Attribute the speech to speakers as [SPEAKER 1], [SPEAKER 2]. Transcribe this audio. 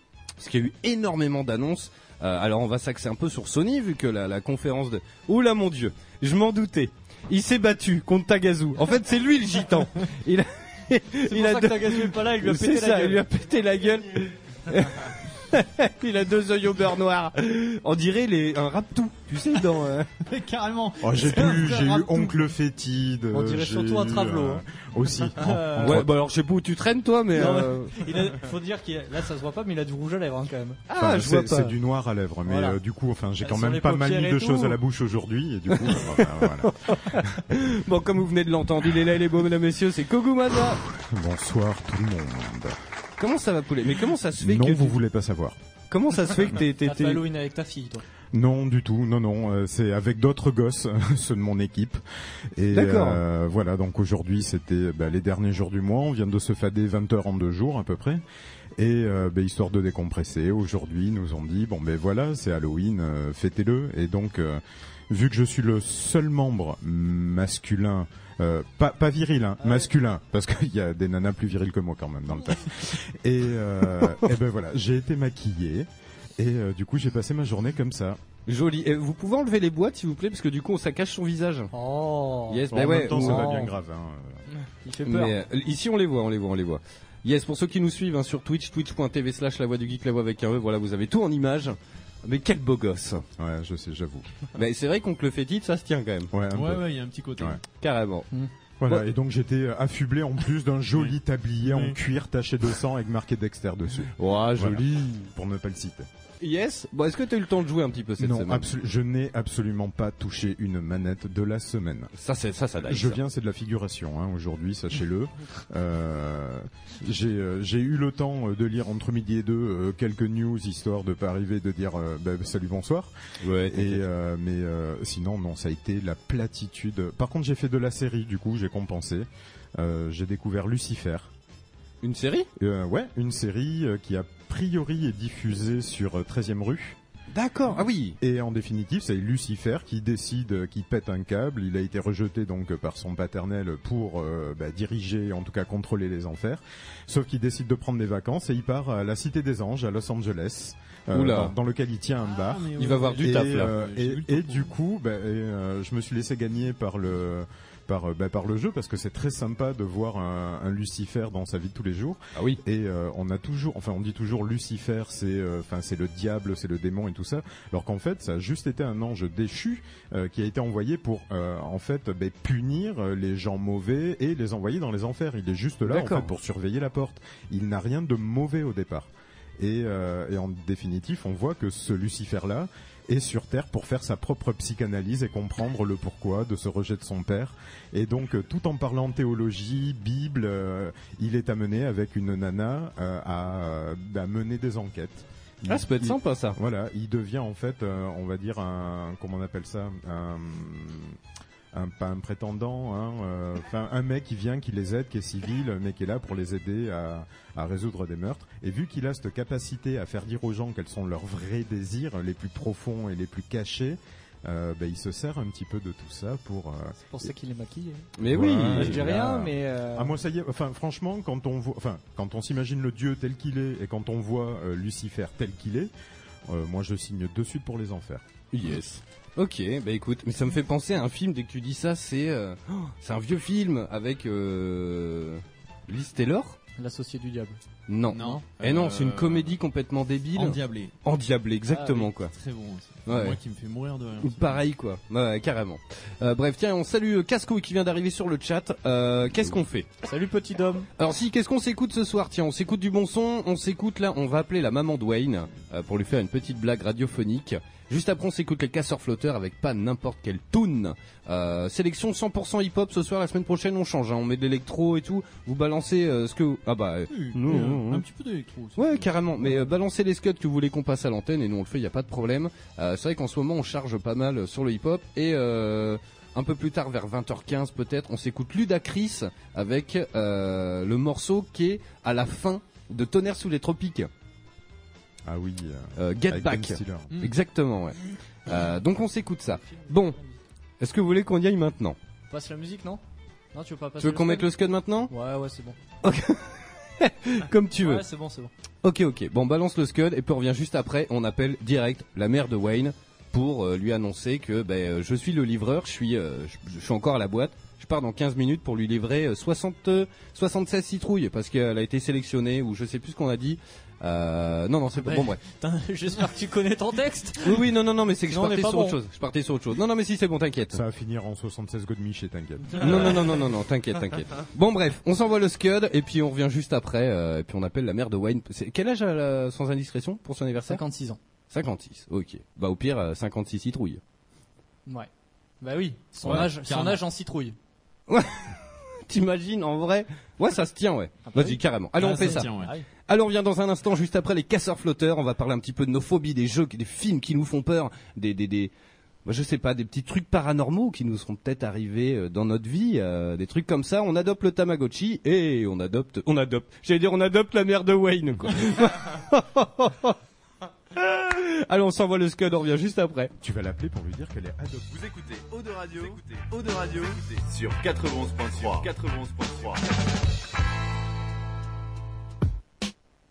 [SPEAKER 1] parce qu'il y a eu énormément d'annonces. Euh, alors on va s'axer un peu sur Sony, vu que la, la conférence de... Oula mon dieu, je m'en doutais. Il s'est battu contre Tagazu. En fait, c'est lui le gitan. Il a, il a deux-
[SPEAKER 2] pas là, il lui a
[SPEAKER 1] c'est
[SPEAKER 2] pété
[SPEAKER 1] ça,
[SPEAKER 2] la
[SPEAKER 1] il lui
[SPEAKER 2] gueule.
[SPEAKER 1] a pété la gueule. il a deux yeux au beurre noir. On dirait les, un raptou, tu sais, dans... euh,
[SPEAKER 3] Mais carrément
[SPEAKER 4] Oh, j'ai
[SPEAKER 3] C'est un
[SPEAKER 4] plus,
[SPEAKER 3] frère
[SPEAKER 4] j'ai eu
[SPEAKER 3] Abdou.
[SPEAKER 4] oncle fétide.
[SPEAKER 2] On
[SPEAKER 4] euh,
[SPEAKER 2] dirait
[SPEAKER 4] j'ai
[SPEAKER 2] surtout un
[SPEAKER 4] eu,
[SPEAKER 2] travelot,
[SPEAKER 4] euh,
[SPEAKER 2] hein.
[SPEAKER 4] Aussi.
[SPEAKER 2] Euh,
[SPEAKER 1] Ouais, bah alors je sais pas où tu traînes toi, mais.
[SPEAKER 2] Non,
[SPEAKER 1] euh,
[SPEAKER 2] Il a- faut dire qu'il a- là ça se voit pas, mais il a du rouge à lèvres hein, quand même.
[SPEAKER 1] Ah,
[SPEAKER 4] Enfin,
[SPEAKER 1] je vois
[SPEAKER 4] c'est
[SPEAKER 1] pas.
[SPEAKER 4] c'est du noir à lèvres, mais
[SPEAKER 2] Voilà.
[SPEAKER 4] euh, du coup, enfin, j'ai
[SPEAKER 2] Elles
[SPEAKER 4] quand
[SPEAKER 2] sont les
[SPEAKER 4] même pas mal
[SPEAKER 2] paupières
[SPEAKER 4] mis
[SPEAKER 2] et
[SPEAKER 4] de
[SPEAKER 2] tout.
[SPEAKER 4] choses à la bouche aujourd'hui, et du coup, euh, voilà.
[SPEAKER 1] Bon, comme vous venez de l'entendre, il est là, il est beau, mesdames, messieurs, c'est Kogumaza.
[SPEAKER 4] Bonsoir tout le monde.
[SPEAKER 1] Comment ça va, poulet Mais comment ça se fait que.
[SPEAKER 4] Non,
[SPEAKER 1] tu-
[SPEAKER 4] vous voulez pas savoir.
[SPEAKER 1] Comment ça se fait que t'es. t'es-
[SPEAKER 2] T'as fait
[SPEAKER 1] t'es-
[SPEAKER 2] Halloween avec ta fille, toi.
[SPEAKER 4] Non, du tout. Non, non. euh, c'est avec d'autres gosses, ceux de mon équipe. Et
[SPEAKER 1] D'accord.
[SPEAKER 4] euh, voilà. Donc aujourd'hui, c'était bah, les derniers jours du mois. On vient de se fader 20 heures en deux jours à peu près. Et euh, bah, histoire de décompresser, aujourd'hui, ils nous ont dit bon ben voilà, c'est Halloween, euh, fêtez-le. Et donc, euh, vu que je suis le seul membre masculin. euh, pas, pas viril, hein, masculin, parce qu'il y a des nanas plus viriles que moi quand même dans le taf. Et, euh, et ben voilà, j'ai été maquillé et euh, du coup j'ai passé ma journée comme ça.
[SPEAKER 1] Joli. Eh, vous pouvez enlever les boîtes, s'il vous plaît, parce que du coup, ça cache son visage.
[SPEAKER 2] Oh,
[SPEAKER 1] Yes,
[SPEAKER 4] Bon,
[SPEAKER 1] bah
[SPEAKER 4] en
[SPEAKER 1] ouais.
[SPEAKER 4] même temps, c'est
[SPEAKER 2] ouais.
[SPEAKER 4] pas bien grave. Hein.
[SPEAKER 2] il fait peur.
[SPEAKER 1] Mais euh, ici, on les voit, on les voit, on les voit. Yes, pour ceux qui nous suivent hein, sur Twitch, twitch.tv slash la voix du geek, la voix avec un E, voilà, vous avez tout en images. Mais quel beau gosse.
[SPEAKER 4] Ouais, je sais, j'avoue.
[SPEAKER 1] Mais c'est vrai qu'on te le fait titre, ça se tient quand même.
[SPEAKER 4] Ouais, un
[SPEAKER 3] Ouais,
[SPEAKER 4] peu.
[SPEAKER 3] ouais, il y a un petit côté. Mm.
[SPEAKER 4] Ouais.
[SPEAKER 1] Carrément.
[SPEAKER 4] Voilà, et donc j'étais euh, affublé en plus d'un joli tablier en
[SPEAKER 3] Oui.
[SPEAKER 4] cuir taché de sang avec marqué Dexter dessus, Voilà.
[SPEAKER 1] Ouah, joli.
[SPEAKER 4] pour ne pas le citer.
[SPEAKER 1] Yes. Bon, est-ce que t'as eu le temps de jouer un petit peu cette
[SPEAKER 4] non,
[SPEAKER 1] semaine
[SPEAKER 4] absolu- je n'ai absolument pas touché une manette de la semaine.
[SPEAKER 1] Ça, c'est ça, ça date.
[SPEAKER 4] Je
[SPEAKER 1] ça.
[SPEAKER 4] viens, c'est de la figuration hein, aujourd'hui, sachez-le. Euh, j'ai euh, j'ai eu le temps euh, de lire entre midi et deux euh, quelques news histoire de pas arriver de dire euh, bah, salut bonsoir.
[SPEAKER 1] Ouais.
[SPEAKER 4] Et euh, mais euh, sinon non, ça a été la platitude. Par contre, j'ai fait de la série, du coup, j'ai compensé. Euh, j'ai découvert Lucifer.
[SPEAKER 1] Une série
[SPEAKER 4] Euh, ouais, une série euh, qui a priori est diffusée sur euh, 13e rue.
[SPEAKER 1] D'accord. Ah oui.
[SPEAKER 4] Et en définitive, c'est Lucifer qui décide, euh, qui pète un câble. Il a été rejeté donc euh, par son paternel pour euh, bah, diriger, en tout cas contrôler les enfers. Sauf qu'il décide de prendre des vacances et il part à la Cité des Anges à Los Angeles, euh,
[SPEAKER 1] Oula.
[SPEAKER 4] dans, dans lequel il tient un bar.
[SPEAKER 1] Il va avoir du
[SPEAKER 4] et,
[SPEAKER 1] taf là.
[SPEAKER 4] euh,
[SPEAKER 3] J'ai vu
[SPEAKER 4] et,
[SPEAKER 3] le topo.
[SPEAKER 4] et du coup, bah, et, euh, je me suis laissé gagner par le par euh, bah, par le jeu parce que c'est très sympa de voir un, un Lucifer dans sa vie de tous les jours.
[SPEAKER 1] Ah oui.
[SPEAKER 4] Et euh, on a toujours, enfin on dit toujours Lucifer, c'est euh, enfin c'est le diable, c'est le démon et tout ça, alors qu'en fait ça a juste été un ange déchu euh, qui a été envoyé pour euh, en fait ben, punir euh, les gens mauvais et les envoyer dans les enfers. Il est juste là en
[SPEAKER 1] D'accord.
[SPEAKER 4] fait, pour surveiller la porte. Il n'a rien de mauvais au départ. Et, euh, et en définitif, on voit que ce Lucifer là est sur Terre pour faire sa propre psychanalyse et comprendre le pourquoi de ce rejet de son père. Et donc, euh, tout en parlant théologie, Bible, euh, il est amené avec une nana euh, à, à mener des enquêtes.
[SPEAKER 1] Ah, ça peut être
[SPEAKER 4] Il-
[SPEAKER 1] sympa, ça.
[SPEAKER 4] Voilà, il devient en fait, euh, on va dire un, comment on appelle ça, un, un pas un prétendant, hein, euh, enfin un mec qui vient, qui les aide, qui est civil, mais qui est là pour les aider à, à résoudre des meurtres. Et vu qu'il a cette capacité à faire dire aux gens quels sont leurs vrais désirs, les plus profonds et les plus cachés. euh, ben, il se sert un petit peu de tout ça pour. euh,
[SPEAKER 2] C'est pour ça qu'il est maquillé.
[SPEAKER 1] Mais
[SPEAKER 4] oui,
[SPEAKER 2] Moi, je
[SPEAKER 4] il
[SPEAKER 2] dis
[SPEAKER 4] a-
[SPEAKER 2] rien, mais. euh,
[SPEAKER 4] Ah moi ça y est. Enfin franchement, quand on voit, enfin quand on s'imagine le dieu tel qu'il est et quand on voit euh, Lucifer tel qu'il est, euh, moi je signe de suite pour les enfers.
[SPEAKER 1] Yes. Ok, bah écoute, mais ça me fait penser à un film, dès que tu dis ça, c'est euh, oh, c'est un vieux film avec euh, Liz Taylor
[SPEAKER 2] L'associé du diable.
[SPEAKER 1] Non.
[SPEAKER 5] Non.
[SPEAKER 1] Eh non, c'est une
[SPEAKER 5] Euh,
[SPEAKER 1] comédie complètement débile.
[SPEAKER 5] Endiablé.
[SPEAKER 1] Endiablée, exactement
[SPEAKER 5] Ah oui,
[SPEAKER 1] quoi.
[SPEAKER 5] Très bon aussi.
[SPEAKER 1] Ouais.
[SPEAKER 5] Moi qui me fais mourir de rire.
[SPEAKER 1] Ou Pareil quoi, Ouais, carrément. Euh, bref, tiens, on salue euh, Casco qui vient d'arriver sur le chat. Euh, qu'est-ce qu'on fait
[SPEAKER 2] Salut, petit homme.
[SPEAKER 1] Alors si, qu'est-ce qu'on s'écoute ce soir Tiens, on s'écoute du bon son, on s'écoute là, on va appeler la maman de Wayne euh, pour lui faire une petite blague radiophonique. Juste après, on s'écoute les casseurs flotteurs avec pas n'importe quelle tune. Euh, sélection 100% hip-hop ce soir, la semaine prochaine on change, hein, on met de l'électro et tout. Vous balancez euh, ce que... vous- Ah bah... euh,
[SPEAKER 5] Oui,
[SPEAKER 1] Non,
[SPEAKER 5] euh,
[SPEAKER 1] non, non.
[SPEAKER 5] Un petit peu d'électro aussi.
[SPEAKER 1] Ouais, carrément. Mais euh, balancez les scuds que vous voulez qu'on passe à l'antenne et nous on le fait, il y a pas de problème. Euh, c'est vrai qu'en ce moment on charge pas mal sur le hip-hop et euh, un peu plus tard vers 20h15 peut-être, on s'écoute Ludacris avec euh, le morceau qui est à la fin de Tonnerre sous les tropiques,
[SPEAKER 4] Ah oui. euh,
[SPEAKER 1] Euh, Get
[SPEAKER 4] avec Ben
[SPEAKER 1] Back.
[SPEAKER 4] Stiller.
[SPEAKER 5] Mm.
[SPEAKER 1] Exactement, ouais. Euh, donc on s'écoute ça. Bon, est-ce que vous voulez qu'on y aille maintenant
[SPEAKER 2] Passe la musique, non Non, tu veux pas passer
[SPEAKER 1] Tu veux qu'on mette le scud maintenant
[SPEAKER 2] Ouais, ouais, c'est bon.
[SPEAKER 1] Comme tu veux.
[SPEAKER 2] Ouais, c'est bon, c'est bon.
[SPEAKER 1] Ok, ok. Bon, balance le Scud et puis on revient juste après. On appelle direct la mère de Wayne pour euh, lui annoncer que ben, euh, je suis le livreur, je suis, euh, je, je suis encore à la boîte. Je pars dans 15 minutes pour lui livrer euh, 60, euh, 76 citrouilles parce qu'elle a été sélectionnée ou je sais plus ce qu'on a dit. Euh, non, non, c'est pas
[SPEAKER 2] Ah Ouais.
[SPEAKER 1] bon, bref.
[SPEAKER 2] Putain, J'espère que tu connais ton texte.
[SPEAKER 1] Oui, oui, non, non, non, mais c'est que je
[SPEAKER 2] Sinon, on
[SPEAKER 1] partais
[SPEAKER 2] est pas
[SPEAKER 1] sur autre
[SPEAKER 2] bon.
[SPEAKER 1] chose. Je partais sur autre chose. Non, non, mais si, c'est bon, t'inquiète.
[SPEAKER 4] Ça va finir en 76 Godmich et t'inquiète.
[SPEAKER 1] Non, non, non, non, non, non, t'inquiète, t'inquiète. Bon, bref, on s'envoie le Scud et puis on revient juste après euh, et puis on appelle la mère de Wayne. C'est- Quel âge a la- sans indiscrétion pour son anniversaire
[SPEAKER 2] 56 ans.
[SPEAKER 1] 56, ok. Bah au pire, euh, 56 citrouilles.
[SPEAKER 2] Ouais. Bah oui, son,
[SPEAKER 1] Ouais,
[SPEAKER 2] âge, son
[SPEAKER 5] carrément.
[SPEAKER 2] âge en citrouille.
[SPEAKER 1] T'imagines en vrai Ouais, ça se tient, ouais.
[SPEAKER 2] Ah bah
[SPEAKER 1] Vas-y,
[SPEAKER 2] oui.
[SPEAKER 1] carrément. Allez,
[SPEAKER 5] Ah,
[SPEAKER 1] on fait ça.
[SPEAKER 5] tient, ouais.
[SPEAKER 1] Allez, on vient dans un instant, juste après les casseurs flotteurs. On va parler un petit peu de nos phobies, des jeux, des films qui nous font peur, des, des, des, bah, je sais pas, des petits trucs paranormaux qui nous seront peut-être arrivés euh, dans notre vie, euh, des trucs comme ça. On adopte le Tamagotchi et on adopte, on adopte. J'allais dire, on adopte la mère de Wayne. Quoi. Allez, on s'envoie le scud, on revient juste après.
[SPEAKER 4] Tu vas l'appeler pour lui dire qu'elle est adoptée.
[SPEAKER 3] Vous écoutez Eau de Radio, vous écoutez Eau de Radio vous écoutez sur 91.3. 91.3.